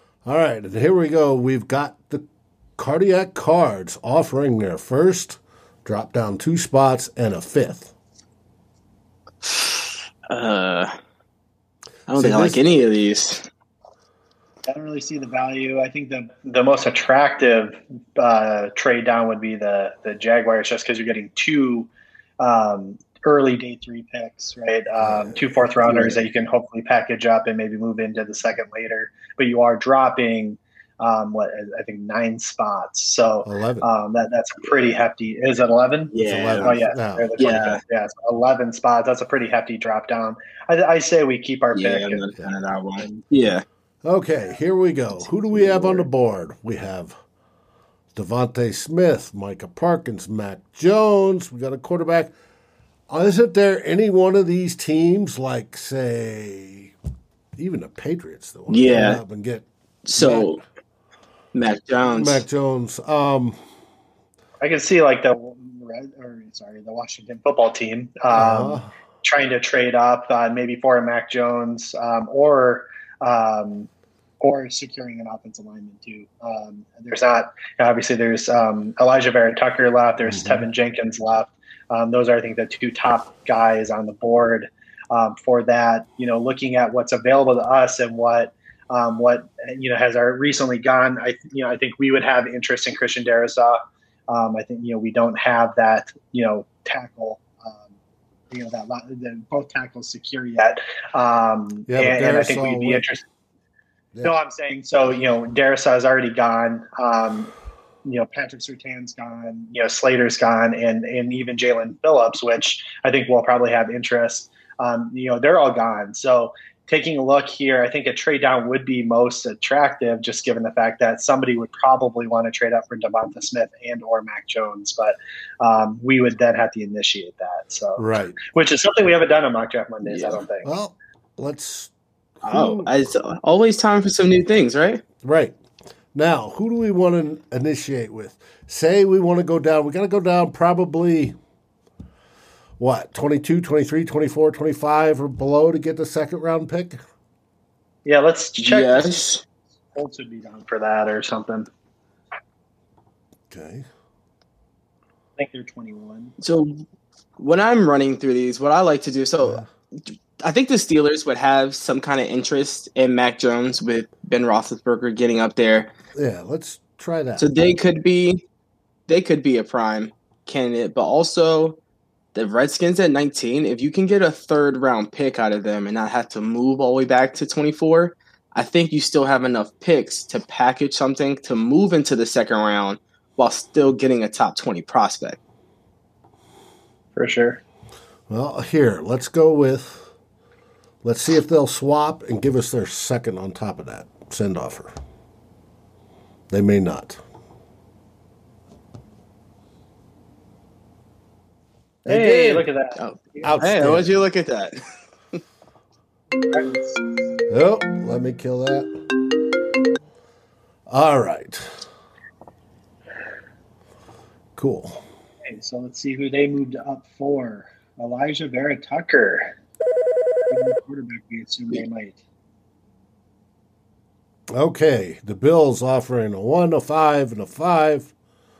All right. And here we go. We've got the cardiac cards offering their first drop down two spots and a fifth. Uh, I don't so think I like any of these. I don't really see the value. I think the the most attractive uh, trade down would be the the Jaguars, just because you're getting two um, early day three picks, right? Um, two fourth rounders that you can hopefully package up and maybe move into the second later. But you are dropping um, what I think nine spots. So um, that that's pretty hefty. Is it eleven? Yeah. 11. Oh yeah. No. Yeah. Yeah. So eleven spots. That's a pretty hefty drop down. I, I say we keep our yeah, pick. And, and that one. Yeah. Okay, here we go. Who do we have on the board? We have DeVonta Smith, Micah Parsons, Mac Jones. We got a quarterback. Isn't there any one of these teams, like say, even the Patriots, that want to yeah. up and get so Mac? Mac Jones. Mac Jones. Um, I can see like the or sorry, the Washington football team um, uh-huh. trying to trade up, uh, maybe for a Mac Jones, um, or um, or securing an offensive lineman too. Um, there's not obviously there's um, Alijah Vera Tucker left. There's mm-hmm. Teven Jenkins left. Um, those are I think the two top guys on the board for that. You know, looking at what's available to us and what um, what you know has our recently gone. I you know I think we would have interest in Christian Darrisaw. Um, I think you know we don't have that you know tackle um, you know that the, both tackles secure yet. Um, yeah, and, and, I think we'd be interested. Yeah. No, I'm saying so. You know, Darrisaw is already gone. Um, you know, Patrick Surtain's gone. You know, Slater's gone, and and even Jaelan Phillips, which I think will probably have interest. Um, you know, they're all gone. So taking a look here, I think a trade down would be most attractive, just given the fact that somebody would probably want to trade up for Devonta Smith and or Mac Jones, but um, we would then have to initiate that. So right, which is something we haven't done on Mock Draft Mondays. Yeah. I don't think. Well, let's. Oh, it's always time for some new things, right? Right. Now, who do we want to initiate with? Say we want to go down. We got to go down probably what 22 23 24 25 or below to get the second round pick? Yeah let's check yes. Colts would be down for that or something. Okay. I think they're 21 so when i'm running through these what i like to do so yeah. i think the steelers would have some kind of interest in mac jones with ben roethlisberger getting up there. Yeah let's try that. So they could be they could be a prime candidate but also the Redskins at 19, if you can get a third round pick out of them and not have to move all the way back to 24, I think you still have enough picks to package something to move into the second round while still getting a top 20 prospect. For sure. Well, here, let's go with let's see if they'll swap and give us their second on top of that send offer. They may not. Hey, look at that. Oh, hey, would you look at that? oh, let me kill that. All right. Cool. Okay, so let's see who they moved up for. Alijah Vera-Tucker. Quarterback, we assume they might. Okay, the Bills offering a one, a five, and a five